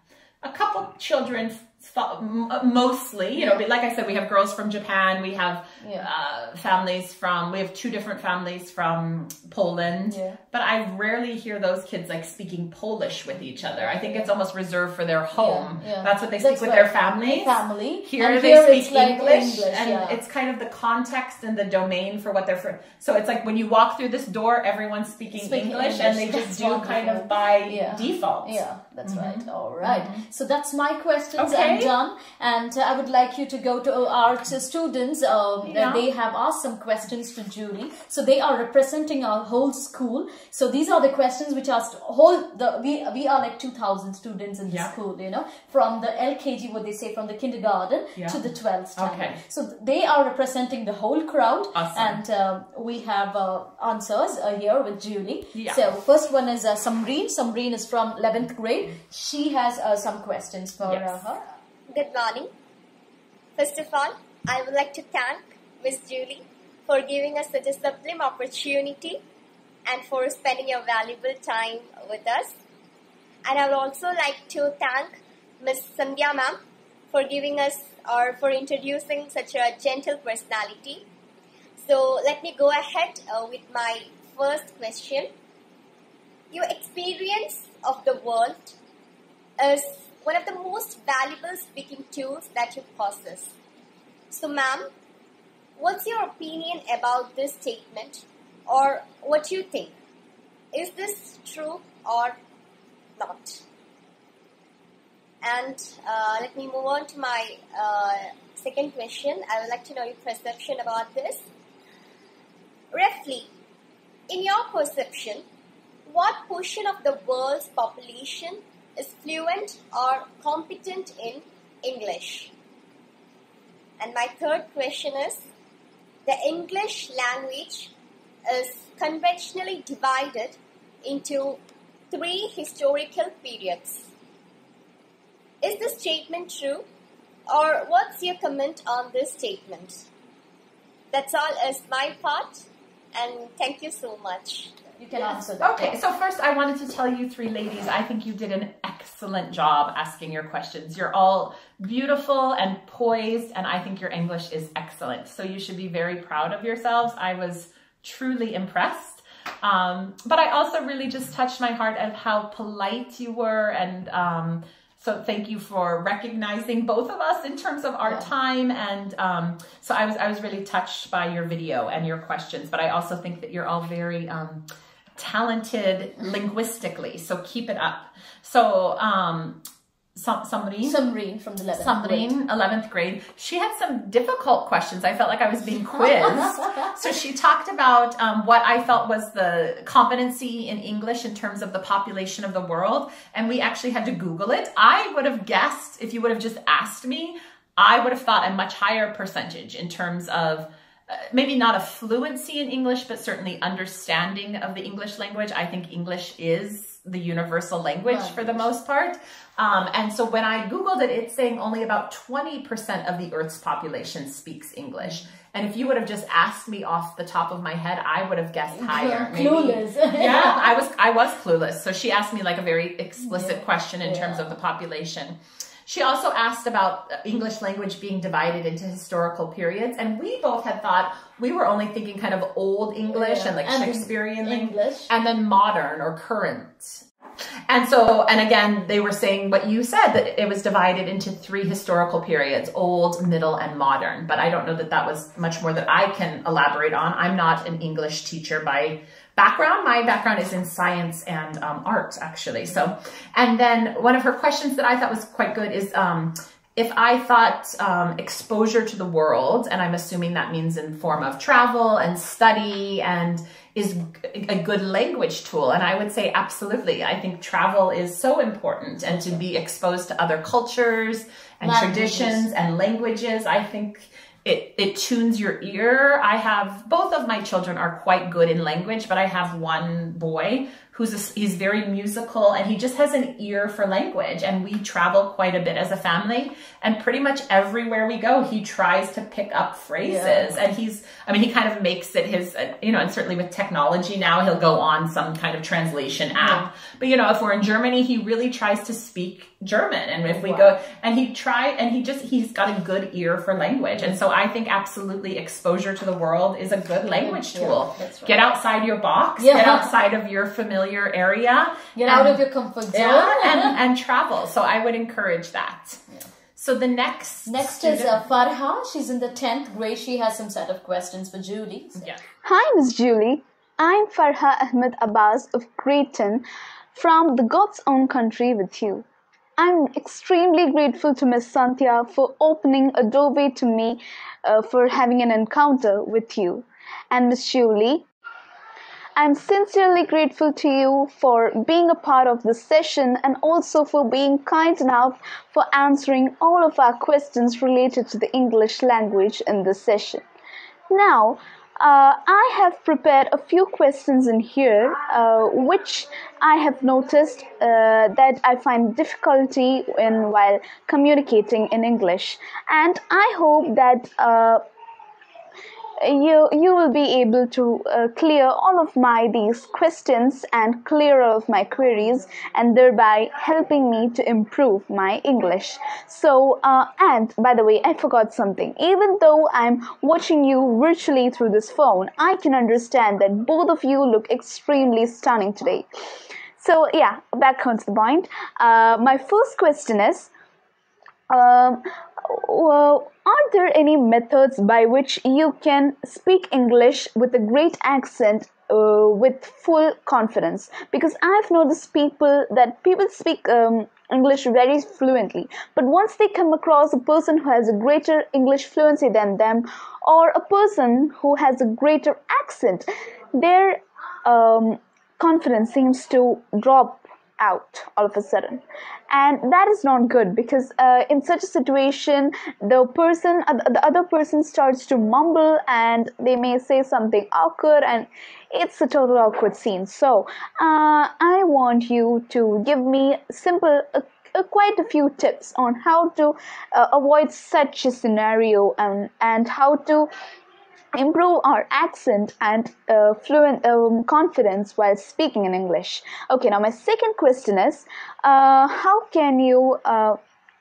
A couple children, mostly, you know, but like I said, we have girls from Japan. We have Yeah. uh, families from. We have two different families from Poland. Yeah. But I rarely hear those kids like speaking Polish with each other. I think it's almost reserved for their home. yeah. That's what they speak That's with their families. Family. Here And they here speak like English, and it's kind of the context and the domain for what they're for. So it's like when you walk through this door, everyone's speaking, Speaking English, English. and they just That's do kind of by default. Yeah, that's right. All right. So that's my questions. Okay. I'm done, and uh, I would like you to go to our students. Um, Yeah. They have asked some questions to Julie. So they are representing our whole school. So these are the questions which are st- whole. The we we are like two thousand students in the Yeah. school. You know, from the LKG, what they say, from the kindergarten Yeah. to the twelfth standard. Okay. So they are representing the whole crowd, Awesome. and um, we have uh, answers uh, here with Julie. Yeah. So first one is uh, Samreen. Samreen is from 11th grade. She has uh, some questions for Yes. uh, her. Good morning. First of all, I would like to thank Miss Julie for giving us such a sublime opportunity and for spending your valuable time with us. And I would also like to thank Miss Sandhya ma'am for giving us or for introducing such a gentle personality. So let me go ahead uh, with my first question. Your experience of the world is one of the most valuable speaking tools that you possess. So, ma'am, what's your opinion about this statement, or what you think? Is this true or not? And uh, let me move on to my uh, second question. I would like to know your perception about this. Roughly, in your perception, what portion of the world's population is fluent or competent in English? And my third question is the English language is conventionally divided into three historical periods. Is this statement true? Or what's your comment on this statement? That's all as my part, and thank you so much. You can answer that. Okay, so first I wanted to tell you three ladies, I think you did an excellent job asking your questions. You're all beautiful and poised, and I think your English is excellent. So you should be very proud of yourselves. I was truly impressed. Um, but I also really just touched my heart at how polite you were and um, so thank you for recognizing both of us in terms of our Yeah. time and um, so I was I was really touched by your video and your questions but I also think that you're all very um, talented linguistically so keep it up so um, some, somebody Samreen from the 11th grade. Samreen, 11th grade, she had some difficult questions. I felt like I was being quizzed. so she talked about um, what I felt was the competency in English in terms of the population of the world. And we actually had to Google it. I would have guessed, if you would have just asked me, I would have thought a much higher percentage in terms of uh, maybe not a fluency in English, but certainly understanding of the English language. I think English is the universal language for the most part. Um, and so when I Googled it, it's saying only about 20% of the Earth's population speaks English. And if you would have just asked me off the top of my head, I would have guessed higher. Maybe. Clueless. yeah, I was I was clueless. So she asked me like a very explicit Yeah. question in terms of the population. She also asked about English language being divided into historical periods, and we both had thought we were only thinking kind of old English Yeah. and like And Shakespearean English. and then modern or current. And so, and again, they were saying what you said that it was divided into three historical periods old, middle, and modern. But I don't know that that was much more that I can elaborate on. I'm not an English teacher by background. My background is in science and um, art, actually. So, and then one of her questions that I thought was quite good is, um, if I thought um, exposure to the world, and I'm assuming that means in form of travel and study and is a good language tool. And I would say absolutely. I think travel is so important and to be exposed to other cultures and Languages. traditions and languages. I think it, it tunes your ear. I have both of my children are quite good in language, but I have one boy who's a, he's very musical and he just has an ear for language. And we travel quite a bit as a family, and pretty much everywhere we go, he tries to pick up phrases. And he's, I mean, he kind of makes it his, uh, you know, and certainly with technology now, he'll go on some kind of translation app. But you know, if we're in Germany, he really tries to speak German, and if we Wow. go and he try and he just he's got a good ear for language and so i think absolutely exposure to the world is a good language Yeah, tool that's right. get outside your box Yeah. get outside of your familiar area Get and- out of your comfort zone. yeah, and, and travel so i would encourage that so the next Next is uh, Farha. She's in the 10th grade. She has some set of questions for Julie. So- yeah Hi, Miss Julie. I'm Farha Ahmed Abbas of Creighton from the God's Own Country with you. I'm extremely grateful to Miss Sandhya for opening a doorway to me uh, for having an encounter with you. And Miss Julie, I'm sincerely grateful to you for being a part of this session and also for being kind enough for answering all of our questions related to the English language in this session. Now, uh, I have prepared a few questions in here, uh, which I have noticed uh, that I find difficulty in while communicating in English, and I hope that. You you will be able to uh, clear all of my these questions and clear all of my queries and thereby helping me to improve my english. So uh, and by the way i forgot something. Even though i'm watching you virtually through this phone i can understand that both of you look extremely stunning today. So yeah back on to the point. Uh, my first question is um, well, aren't there any methods by which you can speak English with a great accent uh, with full confidence? Because I've noticed people that people speak um, English very fluently, but once they come across a person who has a greater English fluency than them, or a person who has a greater accent, their um, confidence seems to drop out all of a sudden. And that is not good because uh, in such a situation the person uh, the other person starts to mumble and they may say something awkward and it's a total awkward scene. So uh, i want you to give me simple quite a few tips on how to uh, avoid such a scenario and and how to improve our accent and uh, fluent um, confidence while speaking in english. Okay now my second question is uh, how can you uh,